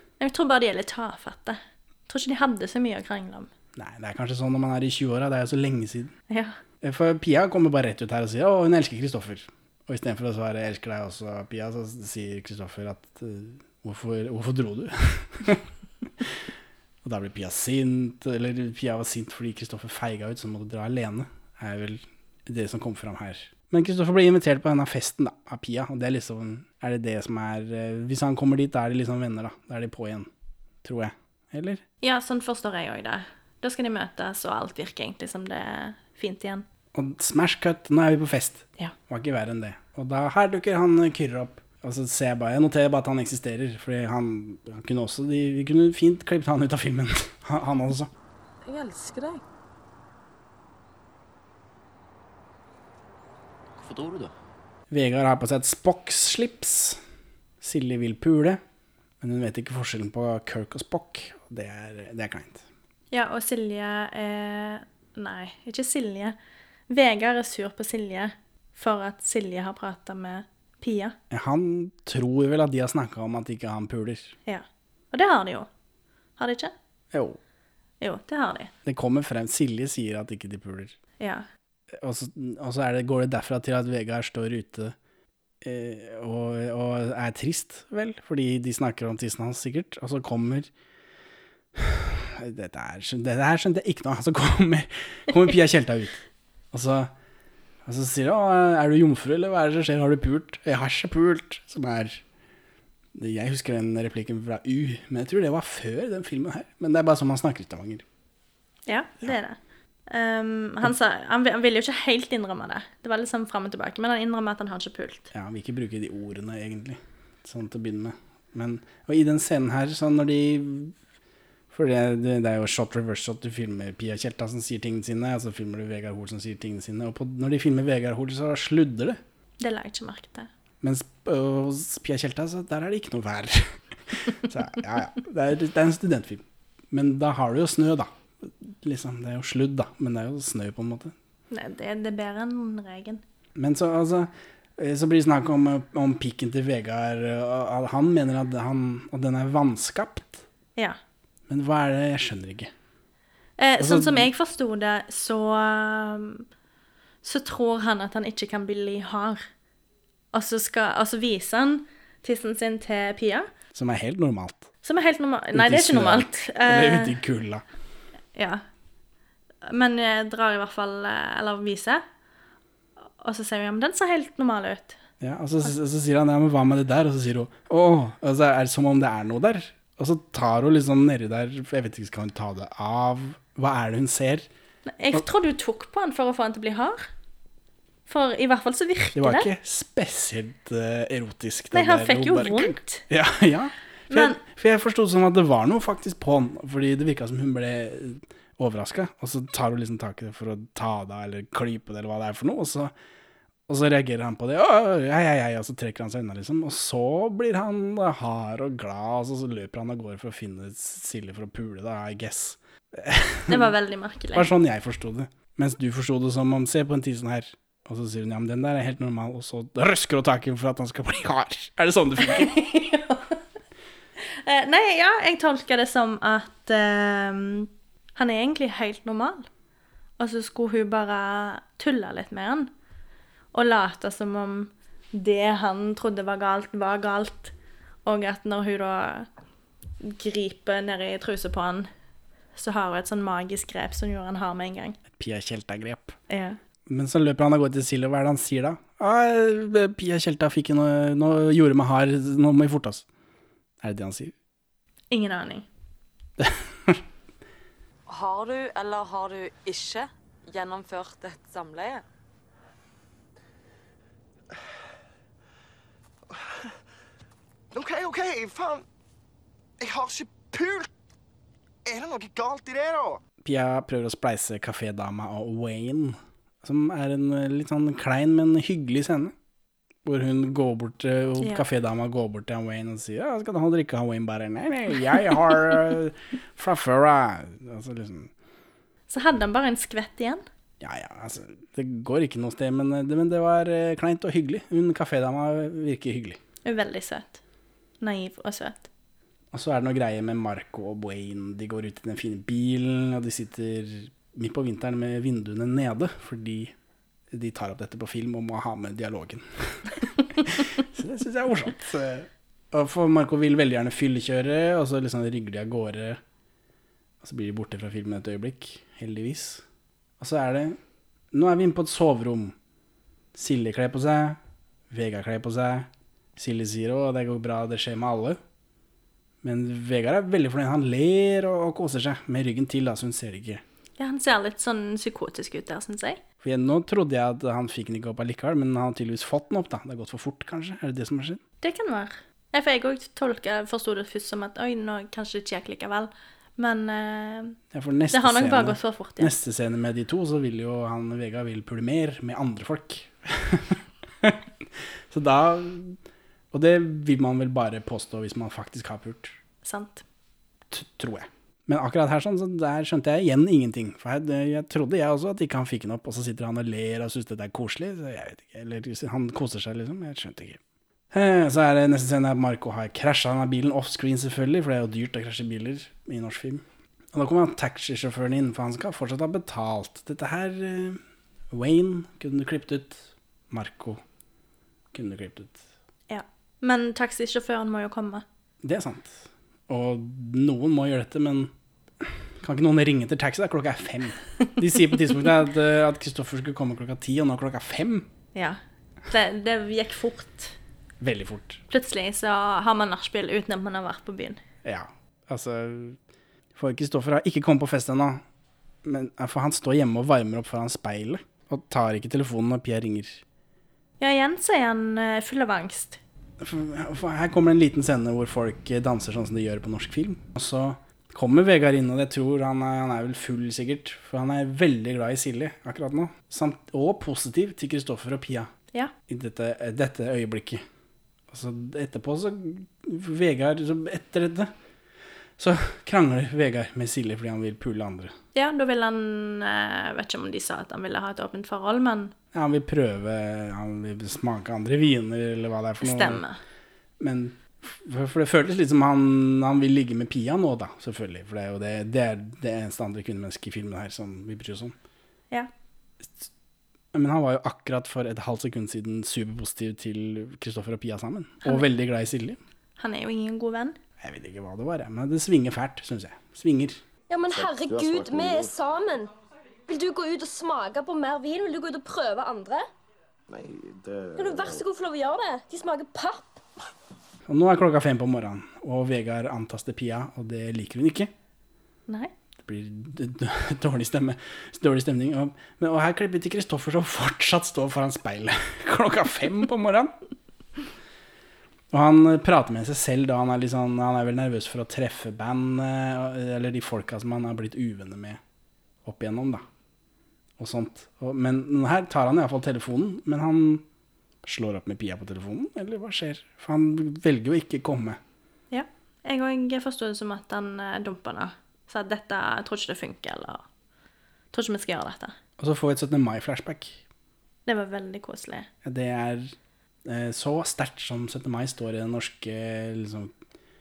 Jeg tror bare de er litt tafatte. Jeg tror ikke de hadde så mye å krangle om. Nei, det er kanskje sånn når man er i 20-åra. Det er jo så lenge siden. Ja. For Pia kommer bare rett ut her og sier 'Å, hun elsker Kristoffer'. Og istedenfor å svare elsker deg også, Pia', så sier Kristoffer at eh, hvorfor, 'Hvorfor dro du?' og da blir Pia sint. Eller Pia var sint fordi Kristoffer feiga ut, så hun måtte dra alene. er vel det som kom fram her. Men Kristoffer blir invitert på denne festen da, av Pia, og det er liksom Er det det som er eh, Hvis han kommer dit, da er de liksom venner, da. Da er de på igjen. Tror jeg. Eller? ja, sånn forstår jeg òg det. Da skal de møtes, og alt virker egentlig som det er fint igjen. Og smash cut, nå er vi på fest. Ja. Var ikke verre enn det. Og da her dukker han Kyrre opp. Og så ser jeg bare, jeg noterer bare at han eksisterer, fordi han, han kunne også, de, vi kunne fint klippet han ut av filmen. Han, også. Jeg elsker deg. Hvorfor dro du, da? Vegard har på seg et Spock-slips. Silje vil pule, men hun vet ikke forskjellen på Kirk og Spock. Det er, det er kleint. Ja, og Silje er Nei, ikke Silje. Vegard er sur på Silje for at Silje har prata med Pia. Han tror vel at de har snakka om at ikke han puler. Ja. Og det har de jo. Har de ikke? Jo. Jo, det har de. Det kommer frem. Silje sier at ikke de puler. Ja. Og så, og så det, går det derfra til at Vegard står ute eh, og, og er trist, vel, fordi de snakker om tissen hans, sikkert. Og så kommer Dette er, her skjønte jeg ikke noe av. Så kommer, kommer Pia Tjelta ut. Og så, og så sier hun 'Er du jomfru, eller hva er det som skjer? Har du pult?' 'Jeg har ikke pult', som er Jeg husker den replikken fra U, men jeg tror det var før den filmen her. Men det er bare sånn man snakker i Stavanger. Ja, det er det. Um, han, sa, han, han ville jo ikke helt innrømme det. Det var sånn fram og tilbake, men han innrømmer at han har ikke pult. Ja, han vil ikke bruke de ordene, egentlig, sånn til å begynne med. Men, og i den scenen her, sånn når de For det, det, er jo shot reverse shot. Du filmer Pia Tjelta som sier tingene sine, og så filmer du Vegard Hoel som sier tingene sine. Og på, når de filmer Vegard Hoel, så sludder det. Det la jeg ikke merke til. Mens hos Pia Tjelta, så der er det ikke noe vær. så ja, ja. Det er, det er en studentfilm. Men da har du jo snø, da. Liksom, det er jo sludd, da. Men det er jo snø, på en måte. Nei, det, det er bedre enn regn. Men så, altså, eh, så blir det snakk om, om pikken til Vegard. Han mener at, han, at den er vanskapt. Ja. Men hva er det? Jeg skjønner ikke. Eh, Altså- sånn som jeg forsto det, så um, Så tror han at han ikke kan bli hard. Og så skal Og så viser han tissen sin til Pia, Som er helt normalt. som er helt normalt. Nei, det er ikke normalt. Eller Eh, ute i kulda. ja. Men jeg drar i hvert fall eh, Eller viser. Og så sier hun ja, men den ser helt normal ut. Ja, og så, så, så sier han ja, men hva med det der? Og så sier hun åh. Og så er det som om det er noe der. Og så tar hun liksom nedi der, for jeg vet ikke, skal hun ta det av? Hva er det hun ser? Jeg tror du tok på han for å få han til å bli hard. For i hvert fall så virker Det det. var ikke spesielt uh, erotisk. Nei, han fikk jo bare- vondt. Ja, ja. For Men- jeg, for jeg forsto som at det var noe faktisk på han, fordi det virka som hun ble overraska. Og så tar hun liksom tak i det for å ta det av eller klype det, eller hva det er for noe. Og så, og så reagerer han på det, hei, hei, hei, og så trekker han seg unna, liksom. Og så blir han hard og glad, og så, så løper han av gårde for å finne Silje for å pule, da, I guess. Det var veldig merkelig. Det var sånn jeg forsto det. Mens du forsto det som om Se på en tissen her. Og så sier hun ja, men den der er helt normal, og så røsker hun tak i for at han skal bli hard. Er det sånn det funker? Eh, nei, ja, jeg tolker det som at eh, han er egentlig helt normal. Og så skulle hun bare tulle litt med han. Og late som om det han trodde var galt, var galt. Og at når hun da griper nedi trusa på han, så har hun et sånn magisk grep som gjorde han har med en gang. Pia Tjelta-grep. Ja. Men så løper han av gårde til Silje, hva er det han sier da? Ah, Pia Tjelta fikk noe, noe gjorde meg hard, nå må vi forte oss. Er det det han sier? Ingen aning. Har du eller har du ikke gjennomført et samleie? OK, OK, faen. Jeg har ikke pult. Er det noe galt i det, da? Pia prøver å spleise kafédama og Wayne, som er en eh, litt sånn klein, men hyggelig scene. Hvor hun går bort til og Ja. kafédama går bort til Wayne og sier ja, 'Skal du ha drikke?' Han Wayne bare 'Nei, nei, jeg har uh, fra før av'. Altså liksom Så hadde han bare en skvett igjen. Ja ja, altså Det går ikke noe sted, men, eh, det, men det var uh, kleint og hyggelig. Hun kafédama virker hyggelig. Veldig søt. Naiv og søt. Og så er det noe greier med Marco og Wayne. De går ut i den fine bilen, og de sitter midt på vinteren med vinduene nede, fordi de tar opp dette på film og må ha med dialogen. så det syns jeg er morsomt. For Marco vil veldig gjerne fyllekjøre, og så liksom rygger de av gårde. Og så blir de borte fra filmen et øyeblikk, heldigvis. Og så er det Nå er vi inne på et soverom. Silje kler på seg, Vegard kler på seg. Silje sier å, det går bra, det skjer med alle. Men Vegard er veldig fornøyd. Han ler og, og koser seg med ryggen til, da, så hun ser det ikke. Ja, han ser litt sånn psykotisk ut der, syns jeg. For jeg, Nå trodde jeg at han fikk den ikke opp allikevel, men han har tydeligvis fått den opp. da. Det har gått for fort, kanskje? Er det det som har skjedd? Det kan være. Jeg, for jeg òg tolka forsto det først som at oi, nå kanskje ikke gikk likevel. Men uh, Ja, det har nok bare gått for fort, ja. Neste scene med de to, så vil jo han Vegard vil pule mer med andre folk. så da Og det vil man vel bare påstå hvis man faktisk har pult. Sant. t- tror jeg. Men akkurat her sånn, så der skjønte jeg igjen ingenting. For jeg, jeg trodde jeg også at ikke han fikk den opp, og så sitter han og ler og syns dette er koselig. Så jeg vet ikke, Eller han koser seg, liksom. Jeg skjønte ikke. Eh, Så er det neste scene at Marco har krasja denne bilen offscreen, selvfølgelig, for det er jo dyrt å krasje biler i norsk film. Og da kommer taxisjåføren inn, for han skal fortsatt ha betalt. Dette her eh, Wayne kunne du klippet ut. Marco kunne du klippet ut. Ja. Men taxisjåføren må jo komme. Det er sant. Og noen må gjøre dette, men kan ikke noen ringe til taxi? da? Klokka er fem. De sier på tidspunktet at, eh, Kristoffer skulle komme klokka ti, og nå er klokka fem. Ja. Det, det gikk fort. Veldig fort. Plutselig så har man nachspiel uten at man har vært på byen. Ja, altså For Kristoffer har ikke kommet på fest ennå. Men eh, For han står hjemme og varmer opp foran speilet, og tar ikke telefonen når Pia ringer. Ja, igjen så er han eh, full av angst. For, her kommer det en liten scene hvor folk danser sånn som de gjør på norsk film. Og så kommer Vegard inn, og jeg tror han er, han er vel full sikkert. For han er veldig glad i Silje akkurat nå. Samt, og positiv til Kristoffer og Pia Ja. i dette, dette øyeblikket. Og så etterpå så Vegard så Etter dette så krangler Vegard med Silje fordi han vil pule andre. Ja, da vil han Jeg Vet ikke om de sa at han ville ha et åpent forhold, men Ja, han vil prøve Han vil smake andre viner, eller hva det er for noe. Stemmer. Men for, det føltes litt som han, han vil ligge med Pia nå, da, selvfølgelig. For det er jo det, det, er det eneste andre kvinnemennesket i filmen her som vi bryr oss om. Ja. Men han var jo akkurat for et halvt sekund siden superpositiv til Kristoffer og Pia sammen. Han- Og veldig glad i Silje. han er jo ingen god venn. Jeg vet ikke hva det var, men det svinger fælt, syns jeg. Svinger. Ja, men herregud, vi er sammen. Vil du gå ut og smake på mer vin? Vil du gå ut og prøve andre? Nei, det Kan du vær så god få lov å gjøre det? De smaker papp. Og nå er klokka fem på morgenen, og Vegard antaster Pia, og det liker hun ikke. Nei. Det blir dårlig, stemme, dårlig stemning. Og, og her klipper til Kristoffer som fortsatt står foran speilet klokka fem på morgenen. Og han eh, prater med seg selv da. Han er, sånn, han er vel nervøs for å treffe band, eh, eller de folka som han har blitt uvenner med opp igjennom, da. Og sånt. Og, men her tar han iallfall telefonen, men han slår opp med Pia på telefonen, eller hva skjer? For han velger jo ikke komme. Ja. Jeg òg forsto det som at han dumper dumpa nå. Så at dette Jeg tror ikke det funker, eller Jeg tror ikke vi skal gjøre dette. Og så får vi et 17. mai-flashback. Det var veldig koselig. Det er eh, så sterkt som 17. mai står i den norske liksom,